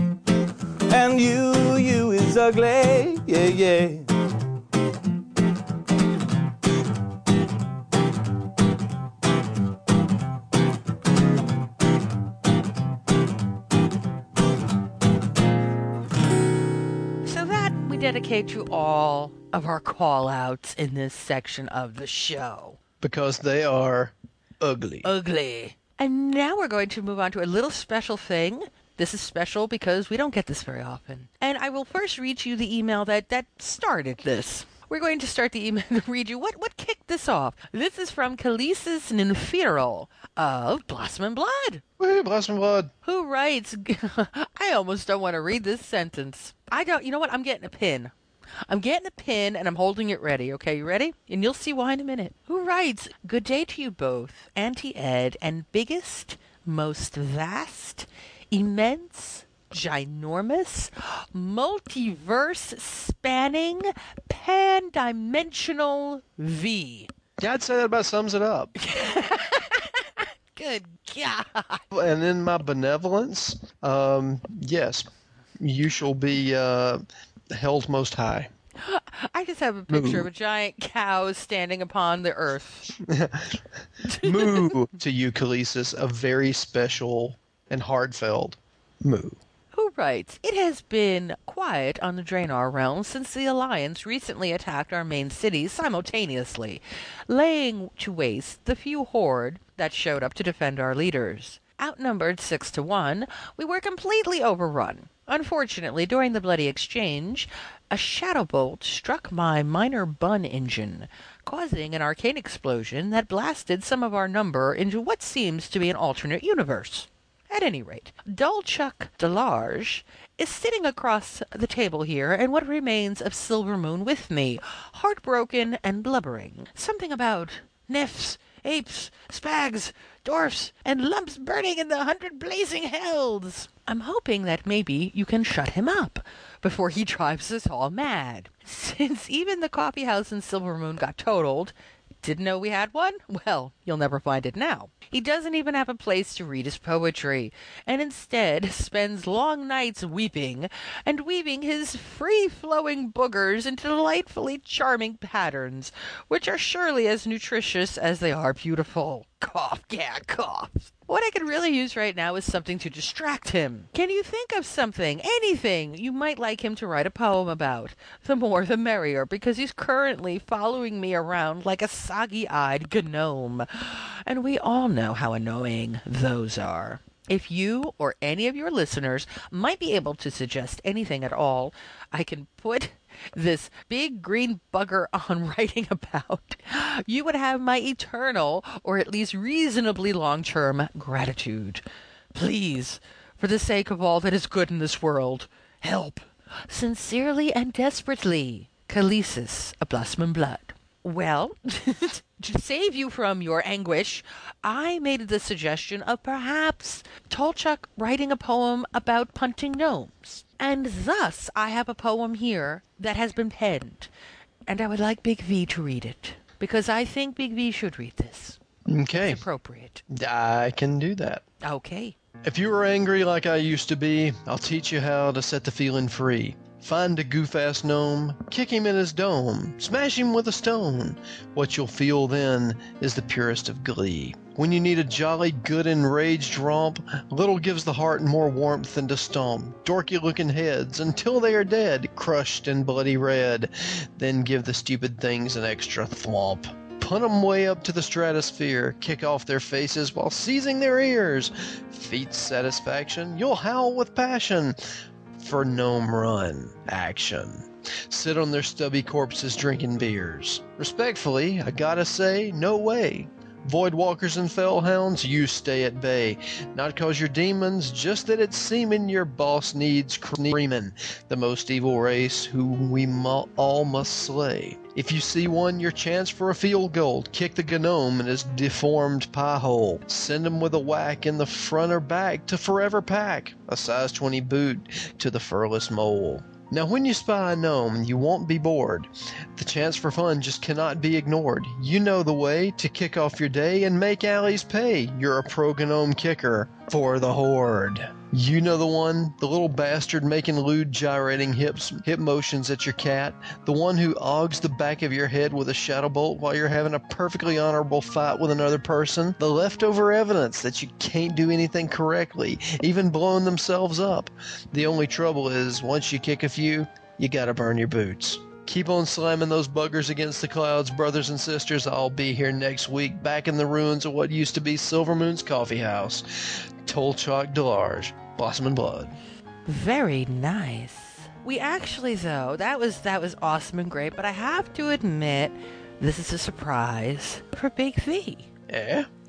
And you, you is ugly, yeah, yeah. Dedicate to all of our call outs in this section of the show. Because they are ugly. Ugly. And now we're going to move on to a little special thing. This is special because we don't get this very often. And I will first read you the email that, that started this. We're going to start the email and read you what, what kicked this off. This is from Kalisis Ninfiral of Blossom and Blood. Woo, Blossom and Blood. Who writes, I almost don't want to read this sentence. I don't, you know what? I'm getting a pin. I'm getting a pin and I'm holding it ready. Okay, you ready? And you'll see why in a minute. Who writes, Good day to you both, Auntie Ed, and biggest, most vast, immense, ginormous, multiverse spanning, pan dimensional V. Yeah, I'd say that about sums it up. Good God. And in my benevolence, um, yes, you shall be uh, held most high. I just have a picture of a giant cow standing upon the earth. moo to you, Khaleesi, a very special and heartfelt moo. Who writes, It has been quiet on the Draenor realm since the Alliance recently attacked our main cities simultaneously, laying to waste the few horde that showed up to defend our leaders. Outnumbered six to one, we were completely overrun. Unfortunately, during the bloody exchange, a shadow bolt struck my minor bun engine, causing an arcane explosion that blasted some of our number into what seems to be an alternate universe. At any rate, Dulchuck Delarge is sitting across the table here and what remains of Silver Moon with me, heartbroken and blubbering. Something about nymphs, apes, spags, dwarfs, and lumps burning in the hundred blazing hells. I'm hoping that maybe you can shut him up before he drives us all mad. Since even the coffee house in Silver Moon got totaled, didn't know we had one? Well, you'll never find it now. He doesn't even have a place to read his poetry, and instead spends long nights weeping and weaving his free flowing boogers into delightfully charming patterns, which are surely as nutritious as they are beautiful. Cough, yeah, cough. What I could really use right now is something to distract him. Can you think of something, anything, you might like him to write a poem about? The more the merrier, because he's currently following me around like a soggy eyed gnome. And we all know how annoying those are. If you or any of your listeners might be able to suggest anything at all, I can put this big green bugger on writing about, you would have my eternal, or at least reasonably long term, gratitude. Please, for the sake of all that is good in this world, help. Sincerely and desperately, Kalesis of Blossom and Blood. Well, to save you from your anguish, I made the suggestion of perhaps Tolchuk writing a poem about punting gnomes. And thus I have a poem here that has been penned. And I would like Big V to read it. Because I think Big V should read this. Okay. It's appropriate. I can do that. Okay. If you are angry like I used to be, I'll teach you how to set the feeling free. Find a goof ass gnome, kick him in his dome, smash him with a stone. What you'll feel then is the purest of glee. When you need a jolly, good, enraged romp, little gives the heart more warmth than to stomp dorky looking heads until they are dead, crushed and bloody red. Then give the stupid things an extra thwomp. Punt 'em way up to the stratosphere, kick off their faces while seizing their ears. Feet satisfaction, you'll howl with passion for Gnome Run action. Sit on their stubby corpses drinking beers. Respectfully, I gotta say, no way. Voidwalkers and Felhounds, you stay at bay. Not cause you're demons, just that it's seeming your boss needs creamin'. The most evil race who we mu- all must slay. If you see one, your chance for a field goal. Kick the gnome in his deformed pie hole. Send him with a whack in the front or back to forever pack a size 20 boot to the furless mole. Now, when you spy a gnome, you won't be bored. The chance for fun just cannot be ignored. You know the way to kick off your day and make alleys pay. You're a pro gnome kicker for the horde. You know the one, the little bastard making lewd gyrating hips, hip motions at your cat, the one who augs the back of your head with a shadow bolt while you're having a perfectly honorable fight with another person, the leftover evidence that you can't do anything correctly, even blowing themselves up. The only trouble is, once you kick a few, you gotta burn your boots. Keep on slamming those buggers against the clouds, brothers and sisters. I'll be here next week, back in the ruins of what used to be Silvermoon's Coffee House. Tolchok Delarge, Blossom and Blood. Very nice. We actually though, that was that was awesome and great, but I have to admit this is a surprise for Big V. Yeah?